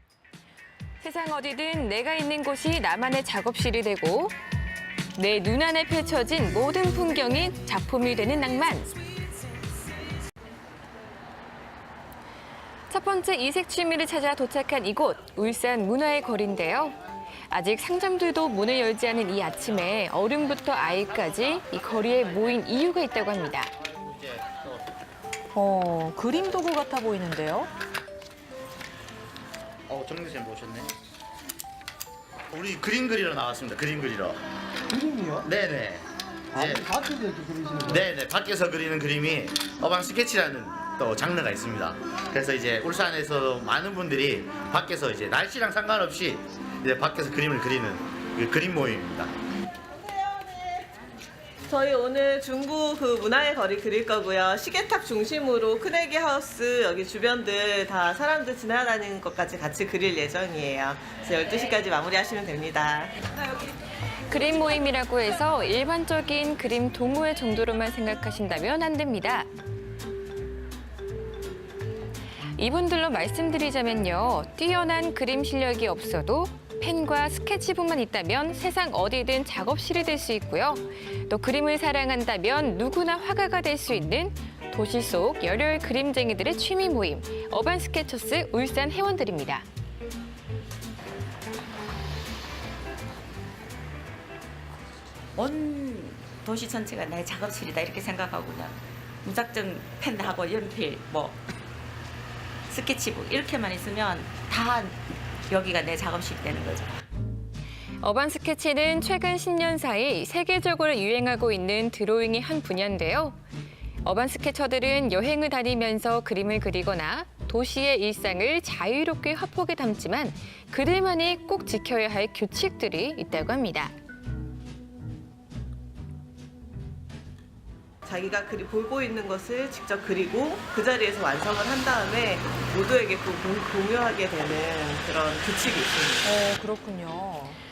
세상 어디든 내가 있는 곳이 나만의 작업실이 되고 내 눈안에 펼쳐진 모든 풍경이 작품이 되는 낭만. 번째 이색 취미를 찾아 도착한 이곳 울산 문화의 거리인데요. 아직 상점들도 문을 열지 않은 이 아침에 어른부터 아이까지 이 거리에 모인 이유가 있다고 합니다. 어, 그림 도구 같아 보이는데요. 어, 정규쌤 오셨네. 우리 그림 그리러 나왔습니다. 그림 그리러. 그림이요? 네네. 아, 이제 밖에서 이렇게 그리시는 거예요? 네네 밖에서 그리는 그림이 어반 스케치라는 또 장르가 있습니다. 그래서 이제 울산에서 많은 분들이 밖에서 이제 날씨랑 상관없이 이제 밖에서 그림을 그리는 그 그림 모임입니다. 저희 오늘 중구 그 문화의 거리 그릴 거고요. 시계탑 중심으로 큰애기 하우스 여기 주변들 다 사람들 지나다니는 것까지 같이 그릴 예정이에요. 그래서 12시까지 마무리하시면 됩니다. 그림 모임이라고 해서 일반적인 그림 동호회 정도로만 생각하신다면 안 됩니다. 이분들로 말씀드리자면요. 뛰어난 그림 실력이 없어도 펜과 스케치북만 있다면 세상 어디든 작업실이 될 수 있고요. 또 그림을 사랑한다면 누구나 화가가 될 수 있는 도시 속 열혈 그림쟁이들의 취미 모임 어반 스케쳐스 울산 회원들입니다. 온 도시 전체가 나의 작업실이다 이렇게 생각하고 그냥 무작정 펜하고 연필 뭐 스케치북 이렇게만 있으면 다 여기가 내 작업실이 되는 거죠. 어반 스케치는 최근 10년 사이 세계적으로 유행하고 있는 드로잉의 한 분야인데요. 어반 스케쳐들은 여행을 다니면서 그림을 그리거나 도시의 일상을 자유롭게 화폭에 담지만 그들만이 꼭 지켜야 할 규칙들이 있다고 합니다. 자기가 그리 보고 있는 것을 직접 그리고 그 자리에서 완성을 한 다음에 모두에게 또 공- 공유하게 되는 그런 규칙이 있습니다. 어, 그렇군요.